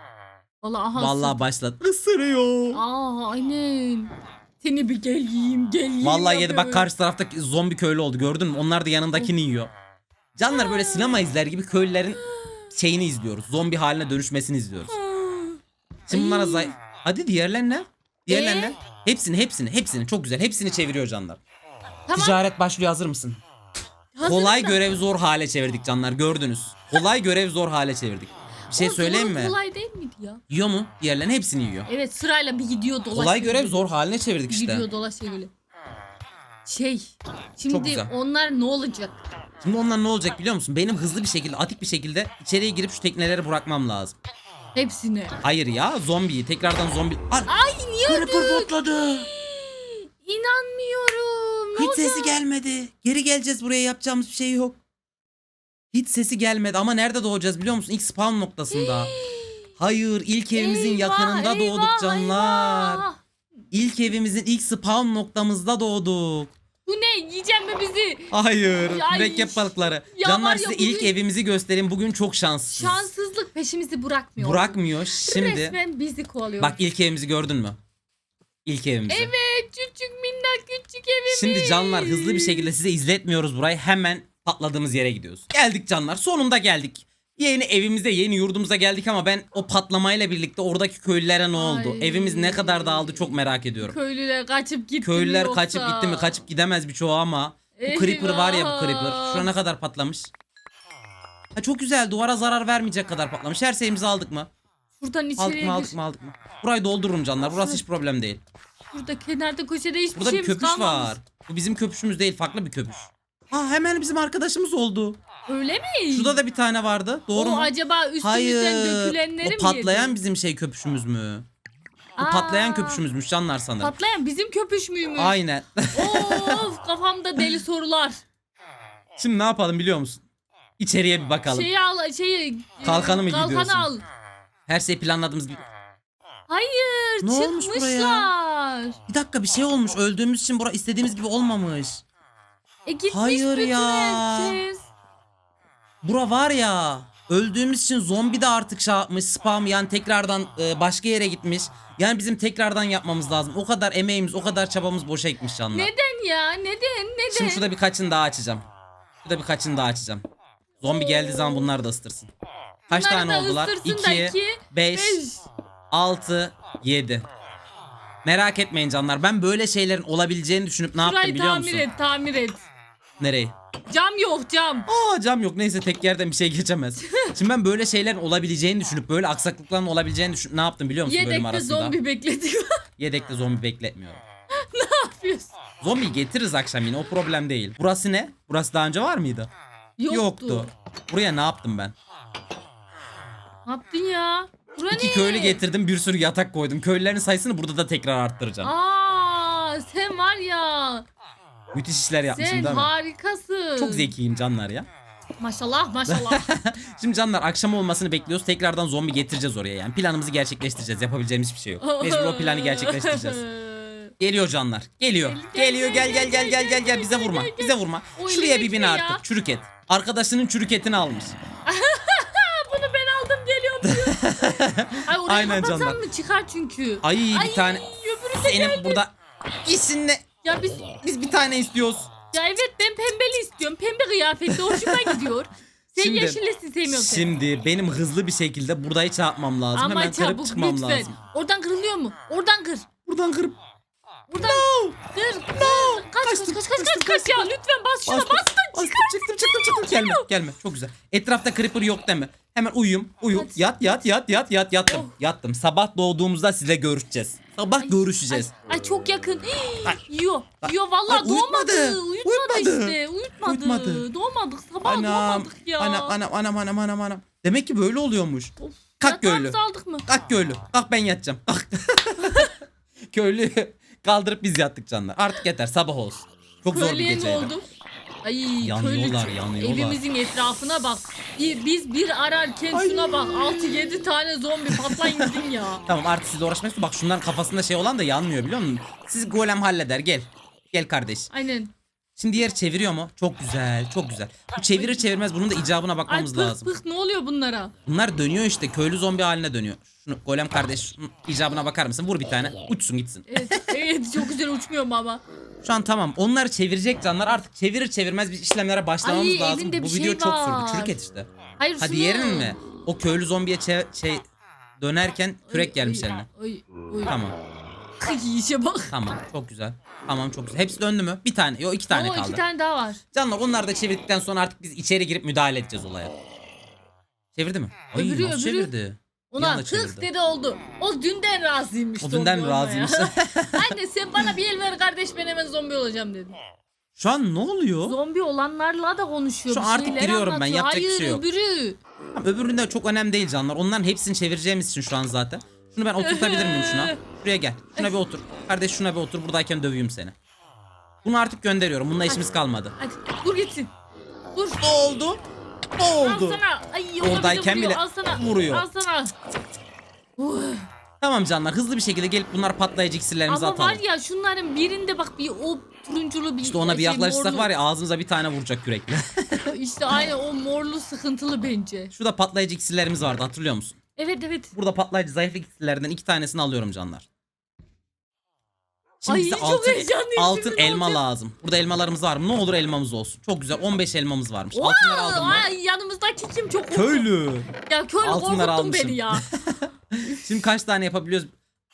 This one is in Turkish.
Vallahi aha. Vallahi başladı. Isırıyor. Aa aynen. Seni bir gel yiyeyim gel yiyeyim. Vallahi yedi yapıyor. bak karşı taraftaki zombi köylü oldu gördün mü? Onlar da yanındakini yiyor. Canlar böyle sinema izler gibi köylülerin şeyini izliyoruz. Zombi haline dönüşmesini izliyoruz. Şimdi bunlara Ay. zay... Hadi diğerlerine. Diğerlerine. Ee? Hepsini hepsini hepsini çok güzel. Hepsini çeviriyor canlar. Tamam. Ticaret başlıyor hazır mısın? Hazırım Kolay görev zor hale çevirdik canlar gördünüz. Kolay görev zor hale çevirdik. Bir şey O söyleyeyim mi? Kolay değil miydi ya? Yiyor mu? Diğerlerinin hepsini yiyor. Evet sırayla bir gidiyor dolaşıyor. Kolay görev zor haline çevirdik işte. Gidiyor dolaşıyor böyle. Şey. Şimdi güzel. onlar ne olacak? Şimdi onlar ne olacak biliyor musun? Benim hızlı bir şekilde, atik bir şekilde içeriye girip şu tekneleri bırakmam lazım. Hepsini. Hayır ya zombiyi tekrardan zombi... Al. Ay Creeper patladı. İnanmıyorum. Ne Hiç olacak? sesi gelmedi. Geri geleceğiz buraya yapacağımız bir şey yok. Hiç sesi gelmedi ama nerede doğacağız biliyor musun? İlk spawn noktasında. Hayır ilk evimizin Eyvah, yakınında eyvah, doğduk canlar. eyvah. İlk evimizin ilk spawn noktamızda doğduk. Bu ne? Yiyecek mi bizi? Hayır Ay, mürekkep balıkları. ya Canlar ya size bugün- ilk evimizi göstereyim. Bugün çok şanssız. Şanssızlık peşimizi bırakmıyor. Bırakmıyor. Şimdi Resmen bizi kovalıyor. bak ilk evimizi gördün mü? İlk evimizi. Evet küçük minnak küçük evimiz. Şimdi canlar hızlı bir şekilde size izletmiyoruz burayı. Hemen patladığımız yere gidiyoruz. Geldik canlar. Sonunda geldik. Yeni evimize, yeni yurdumuza geldik ama ben o patlamayla birlikte oradaki köylülere ne oldu? Ay. Evimiz ne kadar dağıldı çok merak ediyorum. Köylüler kaçıp gitti Köylüler mi yoksa? kaçıp gitti mi? Kaçıp gidemez birçoğu ama. Bu creeper var ya bu creeper. Şuna ne kadar patlamış? Ha, çok güzel. Duvara zarar vermeyecek kadar patlamış. Her şeyimizi aldık mı? Buradan Aldık içeriye mı gir. aldık mı aldık mı? Burayı doldururum canlar. Burası hiç problem değil. Burada kenarda köşede hiçbir Burada bir şeyimiz köpüş kalmamış. var. Bu bizim köpüşümüz değil. Farklı bir köpüş. Ha hemen bizim arkadaşımız oldu. Öyle mi? Şurada da bir tane vardı. Doğru o mu? acaba üstümüzden Hayır. dökülenleri O mi patlayan yedi? bizim şey köpüşümüz mü? O Aa, patlayan köpüşümüzmüş canlar sanırım. Patlayan bizim köpüş müymüş? Aynen. of kafamda deli sorular. Şimdi ne yapalım biliyor musun? İçeriye bir bakalım. Şeyi al şeyi. Kalkanı mı kalkanı gidiyorsun? al. Her şey planladığımız gibi. Hayır Ne olmuş çıkmışlar. Bir dakika bir şey olmuş. Öldüğümüz için bura istediğimiz gibi olmamış. E gitmiş Hayır bütün ya. herkes. Bura var ya. Öldüğümüz için zombi de artık şey yapmış spam yani tekrardan e, başka yere gitmiş. Yani bizim tekrardan yapmamız lazım. O kadar emeğimiz o kadar çabamız boşa gitmiş canlar. Neden ya? Neden? Neden? Şimdi şurada birkaçını daha açacağım. Şurada birkaçını daha açacağım. Zombi geldiği zaman bunlar da ısırsın. Kaç Bunları tane da oldular? ısırsın da 2, iki, 5, beş. 6, 7. Merak etmeyin canlar. Ben böyle şeylerin olabileceğini düşünüp ne yaptım Şurayı biliyor tamir musun? et, tamir et. Nereyi? Cam yok cam. Aa cam yok neyse tek yerden bir şey geçemez. Şimdi ben böyle şeylerin olabileceğini düşünüp böyle aksaklıkların olabileceğini düşünüp ne yaptım biliyor musun bölüm Yedekte arasında? zombi bekledik. Yedekte zombi bekletmiyorum. ne yapıyorsun? Zombi getiririz akşam yine o problem değil. Burası ne? Burası daha önce var mıydı? Yoktu. Buraya ne yaptım ben? Ne yaptın ya? Bura İki ne? köylü getirdim bir sürü yatak koydum. Köylülerin sayısını burada da tekrar arttıracağım. Aa, sen var ya. Müthiş işler yapmışım Sen değil mi? harikasın. Çok zekiyim canlar ya. Maşallah maşallah. Şimdi canlar akşam olmasını bekliyoruz. Tekrardan zombi getireceğiz oraya yani. Planımızı gerçekleştireceğiz. Yapabileceğimiz bir şey yok. Mecbur o planı gerçekleştireceğiz. Geliyor canlar. Geliyor. Gel, Geliyor gel gel gel gel gel gel bize vurma. Bize vurma. Şuraya bir bin artık. Çürük et. Arkadaşının çürük etini almış. Ay orayı Aynen canlar. mı çıkar çünkü. Ay bir tane öbürü de senin geldi. burada isimle Ya biz biz bir tane istiyoruz. ya evet ben pembeli istiyorum. Pembe kıyafetli hoşuma gidiyor. Sen Şimdi- yeşillisin sevmiyorsun. Şimdi benim hızlı bir şekilde burayı çarpmam lazım. Ama Hemen kırıp çabuk çıkmam lütfen. lazım. Oradan kırılıyor mu? Oradan kır. Buradan kırıp Buradan kır. Kır. Kaç, kaç kaç kaç kaç kaç ya lütfen bas şuna Bastım, bastın bastım, çıktım çıktım çıktım gelme gelme çok güzel. Etrafta creeper yok deme. Hemen uyuyum uyum Hadi. yat yat yat yat yat yattım Oh. yattım. Sabah doğduğumuzda size görüşeceğiz. Sabah görüşeceğiz. Ay, ay çok yakın. Ay. Ay. Yiyor vallahi Ay, doğmadı. Uyutmadı, Uyutmadı. işte. Uyutmadı. Uyutmadı. Doğmadık. Sabah Anam doğmadık ya. anam anam anam anam anam anam. Demek ki böyle oluyormuş. Of. Kalk köylü. Yatağımızı aldık mı? Kalk köylü. Kalk ben yatacağım. Kalk. köylü kaldırıp biz yattık canlar. Artık yeter sabah olsun. Çok zor bir Köylüye ne geceydi. oldu? Ay Yanıyorlar, köylü yanıyorlar. evimizin etrafına bak. Bir, biz bir ararken Ay. şuna bak. 6-7 tane zombi patlayın gidin ya. Tamam artık sizle uğraşmak istiyorum. Bak şunların kafasında şey olan da yanmıyor biliyor musun? Siz golem halleder gel. Gel kardeş. Aynen. Şimdi diğer çeviriyor mu? Çok güzel, çok güzel. Bu çevirir çevirmez bunun da icabına Ay bakmamız pıh lazım. pıh ne oluyor bunlara? Bunlar dönüyor işte köylü zombi haline dönüyor. Şunu golem kardeş şunun icabına bakar mısın? Vur bir tane. Uçsun gitsin. Evet, evet çok güzel uçmuyor mu ama. Şu an tamam. Onları çevirecek canlar. Artık çevirir çevirmez biz işlemlere başlamamız Ay, lazım. elinde Bu bir video şey çok var. sürdü. Çürük et işte. Hayır Hadi şunu. yerin mi? O köylü zombiye çe- şey dönerken kürek gelmiş eline. Ay, ay. Tamam. Ay, işe bak. Tamam. Çok güzel. Tamam çok güzel. Hepsi döndü mü? Bir tane. Yok iki tane Oo, kaldı. iki tane daha var. Canlar onları da çevirdikten sonra artık biz içeri girip müdahale edeceğiz olaya. Çevirdi mi? Ay Öbürü, nasıl öbürü. çevirdi? Ona hık çevirdi. dedi oldu. O dünden razıymış. O dünden zombi olmaya. razıymış? Anne sen bana bir el ver kardeş ben hemen zombi olacağım dedi. Şu an ne oluyor? Zombi olanlarla da konuşuyor. Şu bir artık şeyler giriyorum ben, anlatıyor. yapacak bir Hayır, şey yok. öbürü. Öbüründe çok önemli değil canlar. Onların hepsini çevireceğimiz için şu an zaten. Şunu ben oturtabilir miyim şuna? Şuraya gel. Şuna bir otur. Kardeş şuna bir otur. Buradayken döveyim seni. Bunu artık gönderiyorum. Bununla işimiz kalmadı. Hadi dur gitsin. Dur. Ne oldu? Ne oldu? sana. Ay, Oradayken bile Al sana. vuruyor. Al sana. Uh. Tamam canlar hızlı bir şekilde gelip bunlar patlayıcı iksirlerimizi Ama atalım. var ya şunların birinde bak bir o turunculu bir İşte ona bir şey, yaklaşırsak morlu. var ya ağzımıza bir tane vuracak kürekle. İşte aynı o morlu sıkıntılı bence. Şurada patlayıcı iksirlerimiz vardı hatırlıyor musun? Evet evet. Burada patlayıcı zayıflık iksirlerinden iki tanesini alıyorum canlar. Şimdi Ay, çok altın, heyecanlıyım. altın Şimdi elma olacak. lazım. Burada elmalarımız var mı? Ne olur elmamız olsun. Çok güzel 15 elmamız varmış. Altınları aldım mı? ay, yanımızdaki kim çok korktu. Köylü. Ya köylü Altınları korkuttun almışım. beni ya. Şimdi kaç tane yapabiliyoruz?